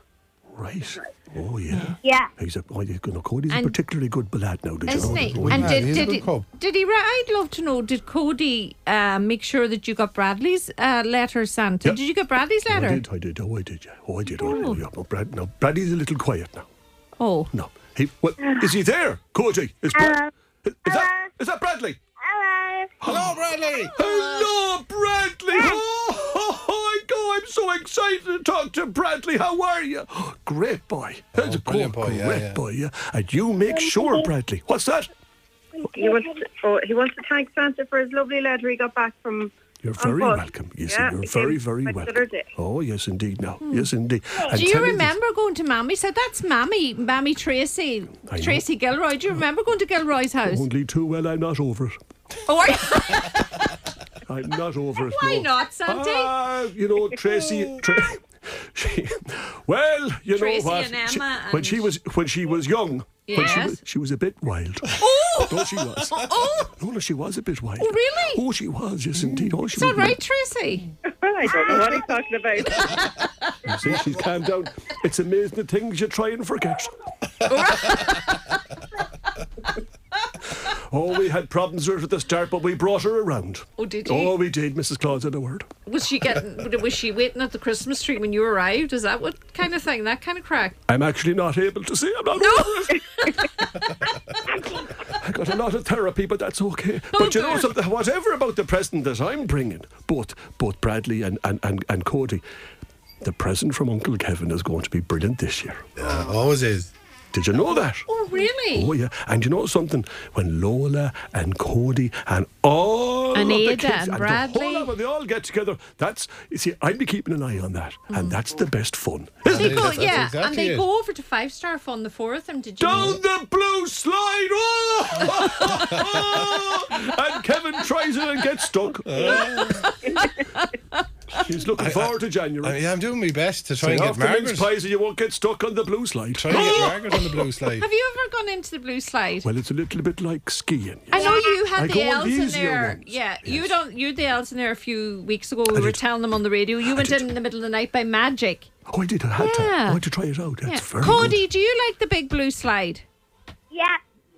Right. Oh, yeah. yeah. Exactly. Oh, yeah. No, Cody's a And- particularly good lad now. Did you know? Isn't Oh, he? Well, And Yeah, did he's a did good he, cub. did he? ri- I'd love to know. Did Cody uh, make sure that you got Bradley's uh, letter, Santa? Yeah. Did you get Bradley's I letter? did, I did. Oh, I did. Yeah. Oh, I did. Oh, yeah. No, Brad, no, Bradley's a little quiet now. Oh, No. He, well, is he there, Cody? Is, Brad, is, that, Hello. is that Bradley? Hello. Hello, Bradley. Oh. Ah. Hello, Bradley. Oh, oh, oh, go. I'm so excited to talk to Bradley. How are you? Great boy. That's a Oh, brilliant good- boy, yeah, Great yeah. boy. Yeah. And you make sure, Bradley. What's that? He wants, to, oh, he wants to thank Santa for his lovely letter he got back from. You're on very board. welcome. Yes, Yeah, you're it very, came very back the welcome. other day. Hmm. Oh, yes, indeed. Now, yes, indeed. And do you tell me this- remember going to Mammy? Said that's Mammy, Mammy Tracy, I know. Tracy Gilroy. Do you remember going to Gilroy's house? Only too well, I'm not over it. Oh, are you- I'm not over it. why no. not, Santi? Ah, you know, Tracy. Tra- she, well, you Tracy know what? and she- Emma When she and- was when she was young, when she Yes. was, she was a bit wild. no, she was. oh, No, no, she was a bit wild. Oh, really? Oh, she was. Yes, indeed. Oh, she is that was. right, Tracy? Well, I don't know what he's talking about. You see, she's calmed down. It's amazing the things you try and forget. oh, we had problems with her at the start, but we brought her around. Oh, did you? Oh, we did, Mrs. Claus, in a word. Was she getting? Was she waiting at the Christmas tree when you arrived? Is that what kind of thing? That kind of crack? I'm actually not able to say. I'm not over it. I got a lot of therapy, but that's okay. But you know God. something? Whatever about the present that I'm bringing, both both Bradley and, and, and, and Cody, the present from Uncle Kevin is going to be brilliant this year. Yeah, always is. Did you know that? Oh, really? Oh yeah, and you know something? When Lola and Cody and all And of the Ada kids and the whole Bradley. lot, when they all get together, that's you see, I'd be keeping an eye on that, and that's the best fun. Mm. Isn't They it? go, that's yeah, exactly and they it. go over to Five Star Fun, the four of them. Did you? know? Down the blue slide, oh! and Kevin tries it and gets stuck. He's looking forward to January. I mean, Uh, I'm doing my best to try Say and get off the mince Margaret. Try pies, and you won't get stuck on the blue slide. and get Margaret on the blue slide. Have you ever gone into the blue slide? Well, it's a little bit like skiing. I know you I had go the on elves the in easier there. ones. Yeah, you Yes. don't. You had the elves in there a few weeks ago. We were did. telling them on the radio. You went did. in in the middle of the night by magic. Oh, I did. I had to. Yeah. I had to try it out. That's Yeah. very Cody, do you like the big blue slide? Yeah.